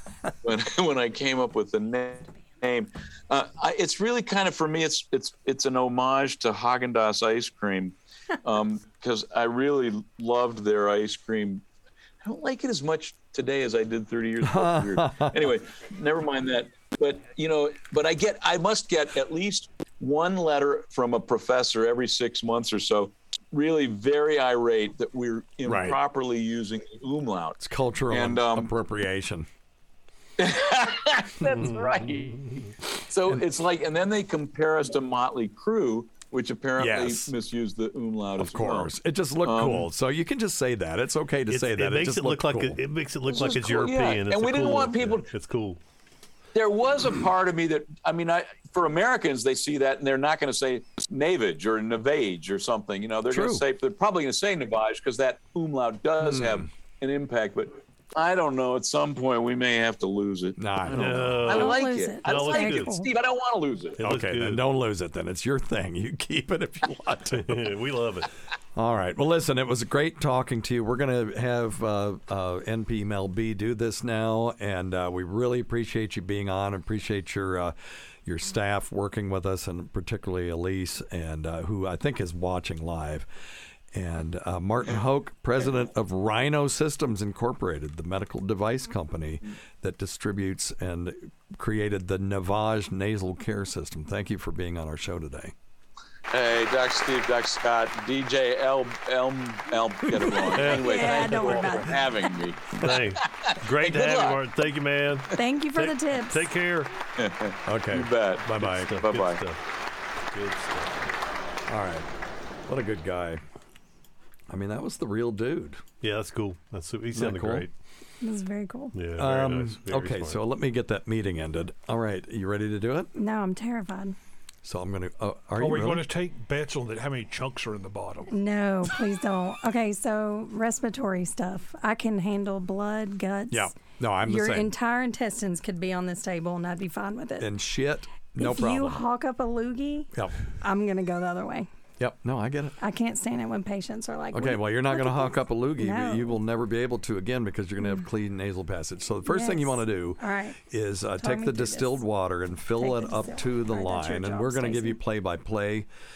when when I came up with the na- name. Uh, I, it's really kind of for me. It's it's it's an homage to Haagen Dazs ice cream because I really loved their ice cream. I don't like it as much today as I did 30 years ago. Anyway, never mind that. But you know, but I get, I must get at least one letter from a professor every six months or so, really very irate that we're Right. improperly using the umlaut. It's cultural And, um, appropriation. That's right. So it's like, and then they compare us to Motley Crue, which apparently Yes. misused the umlaut Of as well. course, it just looked Um, cool. So you can just say that. It's okay to It's- say that. It makes just it, look like cool. it, it makes it look This like it's cool, yeah. European. It's And a we didn't cool want people- Yeah, It's cool. there was a part of me that I mean, I for Americans they see that and they're not going to say Navage or Navage or something. You know, they're going to say they're probably going to say Navage because that umlaut does Hmm. have an impact. But I don't know. At some point, we may have to lose it. Nah, I don't no. know. I Don't like lose it. it. I No, let's like do it, it. Steve. I don't want to lose it. It looks okay, then good. don't lose it. Then it's your thing. You keep it if you want to. we love it. All right. Well, listen, it was great talking to you. We're going to have uh, uh, NP Mel B do this now, and uh, we really appreciate you being on. Appreciate your uh, your staff working with us, and particularly Elise, and uh, who I think is watching live. And uh, Martin Hoke, president of Rhino Systems Incorporated, the medical device company that distributes and created the Naväge nasal care system. Thank you for being on our show today. Hey, Doc Steve, Doc Scott, DJ Elm, Elm, Elm, get it wrong. Anyway, Yeah, thank don't you worry all about for having me. Hey, great to Good have you, luck. Martin. Thank you, man. Thank you for Take- the tips. Take care. Okay. You bet. Bye bye. Stuff, Bye bye. Good stuff. All right. What a good guy. I mean, that was the real dude. Yeah, that's cool. That's he that sounded cool? great. This is very cool. Yeah, very Um, nice. Very okay, smart. so let me get that meeting ended. All right, you ready to do it? No, I'm terrified. So I'm going to. Uh, are Are you we really? going to take bets on that? How many chunks are in the bottom? No, please don't. Okay, so respiratory stuff. I can handle blood, guts. Yeah. No, I'm the Your same. entire intestines could be on this table, and I'd be fine with it. and shit, no if problem. If you hawk up a loogie, Yep. I'm gonna go the other way. Yep. No, I get it. I can't stand it when patients are like, Okay, well, you're not going to hawk this." up a loogie, No. Mm. but you will never be able to again because you're going to have clean nasal passage. So the first thing you want to do right. is uh, take the through this. distilled water and fill Take it up to the right, line, and we're going to give you play by play